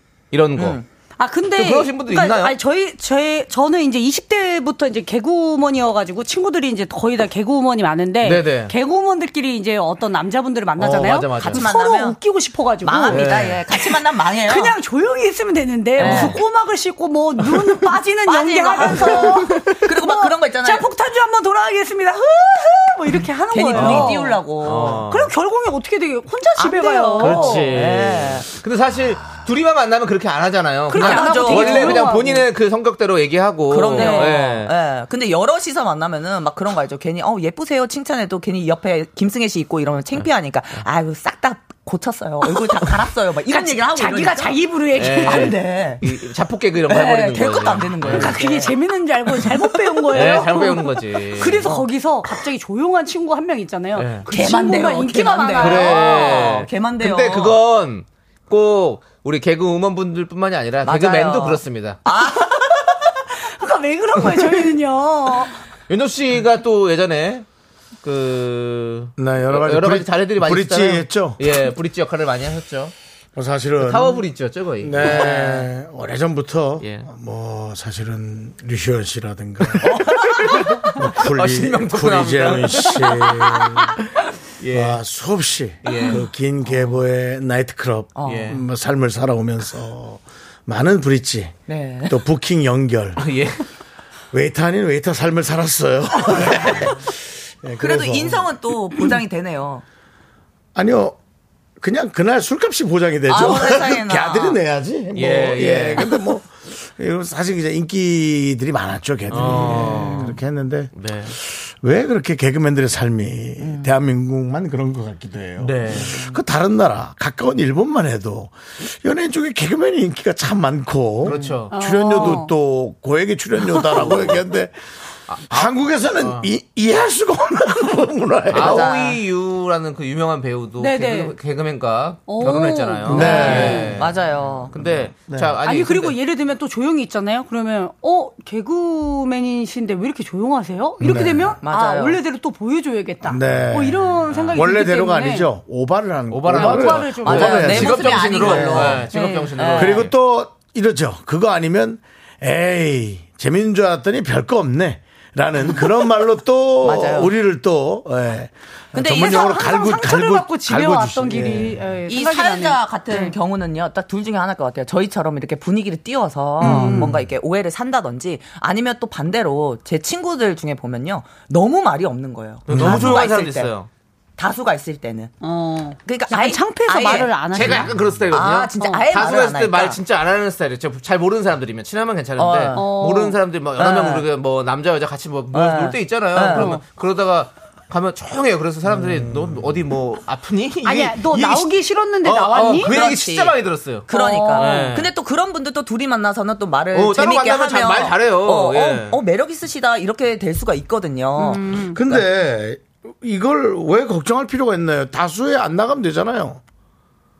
이런 거. 음. 아 근데 그러니까 또 그러신 분들 있나요? 아니 저희 제 저는 이제 20대부터 이제 개그우먼이어가지고 친구들이 이제 거의 다 개그우먼이 많은데 네네. 개그우먼들끼리 이제 어떤 남자분들을 만나잖아요. 어, 맞아, 네. 맞아. 같이 같이 서로 만나면 웃기고 싶어가지고 망합니다. 예. 같이 만나면 망해요. 그냥 조용히 있으면 되는데 네. 무슨 꼬막을 씻고 뭐 눈 빠지는 빠지는 거 연기하면서 뭐 그리고 막 그런 거 있잖아요. 자 폭탄주 한번 돌아가겠습니다. 흐흐 뭐 이렇게 하는 괜히 거예요. 분위기 띄우려고. 그럼 결국에 어떻게 되게 혼자 집에 안 돼요. 가요. 어. 그렇지. 근데 사실 둘이만 만나면 그렇게 안 하잖아요. 그렇게 그냥 예. 안 하죠. 원래 되게 그냥 조용하고. 본인의 그 성격대로 얘기하고. 그럼요. 예. 예. 근데 여럿이서 만나면은 막 그런 거 알죠. 괜히 어 예쁘세요 칭찬해도 괜히 옆에 김승혜 씨 있고 이러면 창피하니까 아유 싹 다 고쳤어요. 얼굴 다 갈았어요. 막 이런 그러니까 얘기를 하고 자기가 자기 입으로 예. 얘기해. 안 돼. 이 자폭개그 이런 거 네, 해버리는 될 거예요. 것도 안 되는 거예요. 그러니까 그게 재밌는 줄 알고 잘못 배운 거예요. 예, 잘 배우는 거지. 그래서 거기서 갑자기 조용한 친구 한 명 있잖아요. 예. 그 친구가 인기가 개만 돼요. 많아요. 그래. 어, 개만 돼요. 근데 그건 꼭 우리 개그우먼 분들뿐만이 아니라 맞아요. 아. 개그맨도 그렇습니다. 그러니까 왜 그런 거예요, 저희는요. 윤정 씨가 또 예전에 그 네, 여러 가지 브릿- 자리들이 많이 브릿지 있잖아요. 했죠? 예, 브릿지 역할을 많이 하셨죠. 뭐 사실은 타워 브릿지였죠, 거의. 네 오래 전부터 예. 뭐 사실은 류시원 씨라든가 뭐 아, 쿨리 실명 덕분에 쿨리재훈 씨, 예. 와, 수없이 예. 그긴 계보의 나이트클럽 예. 뭐 삶을 살아오면서 많은 브릿지 네. 또 부킹 연결 예. 네. 웨이터 아닌 웨이터 삶을 살았어요. 네, 그래도 그래서- 인성은 또 보장이 되네요. 아니요. 그냥 그날 술값이 보장이 되죠. 아우, 세상에나. 걔들이 내야지. 뭐, 예, 예, 예. 근데 뭐, 이거 사실 이제 인기들이 많았죠, 걔들이. 어. 예, 그렇게 했는데. 네. 왜 그렇게 개그맨들의 삶이 음. 대한민국만 그런 것 같기도 해요. 네. 그 다른 나라, 가까운 일본만 해도 연예인 쪽에 개그맨이 인기가 참 많고. 그렇죠. 어. 출연료도 또 고액의 출연료다라고 얘기하는데. 아, 한국에서는 어. 이, 이해할 수가 없는 문화예요. 그 아오이유라는 그 유명한 배우도 네네. 개그, 개그맨과 오. 결혼했잖아요. 네. 예. 맞아요. 근데 자 아니, 아니, 그리고 근데- 예를 들면 또 조용히 있잖아요. 그러면 어 개그맨이신데 왜 이렇게 조용하세요? 이렇게 되면 맞아요. 아 원래대로 또 보여줘야겠다. 네. 뭐 아. 이런 생각이 들기 원래대로가 때문에. 아니죠. 오바를 하는 거. 오바를 하는 오바를 좀 맞아요. 오바를 내 해야지. 직업 모습이 정신으로 아닌 걸로. 예, 직업 네. 정신으로 그리고 또 이러죠. 그거 아니면 에이 재밌는 줄 알았더니 별거 없네. 라는 그런 말로 또 맞아요. 우리를 또 예. 근데 그래서 전문용어로 항상 상처를 받고 집에 갈고 왔던 주시- 길이 예. 예, 이 생각이 나네요. 사연자 같은 경우는요, 딱 둘 중에 하나일 것 같아요. 저희처럼 이렇게 분위기를 띄워서 음. 뭔가 이렇게 오해를 산다든지 아니면 또 반대로 제 친구들 중에 보면요, 너무 말이 없는 거예요. 음. 너무 다수가 조용한 사람도 네. 있을 때. 있어요. 다수가 있을 때는. 어. 그러니까 약간 아예- 창피해서 아예- 말을 안 하죠. 제가 약간 그런 스타일이거든요. 아, 진짜 어. 아예 다수가 말을 있을 안 때 말 하니까. 진짜 안 하는 스타일이죠. 잘 모르는 사람들이면 친하면 괜찮은데 어. 모르는 사람들이 막 여러 명 네. 우리가 뭐 남자 여자 같이 뭐 놀 네. 때 있잖아요. 네. 그러면 그러다가 가면 조용해요. 그래서 사람들이 너 어디 뭐 아프니? 이- 아니야, 너 이 얘기 나오기 싫었는데 어, 나왔니? 어, 그 얘기 그렇지. 진짜 많이 들었어요. 그러니까. 네. 근데 또 그런 분들도 둘이 만나서는 또 말을 어, 따로 재밌게 만나면 자- 하면 말 잘해요. 어, 예. 어, 어, 매력 있으시다 이렇게 될 수가 있거든요. 음. 예. 근데 이걸 왜 걱정할 필요가 있나요? 다수에 안 나가면 되잖아요.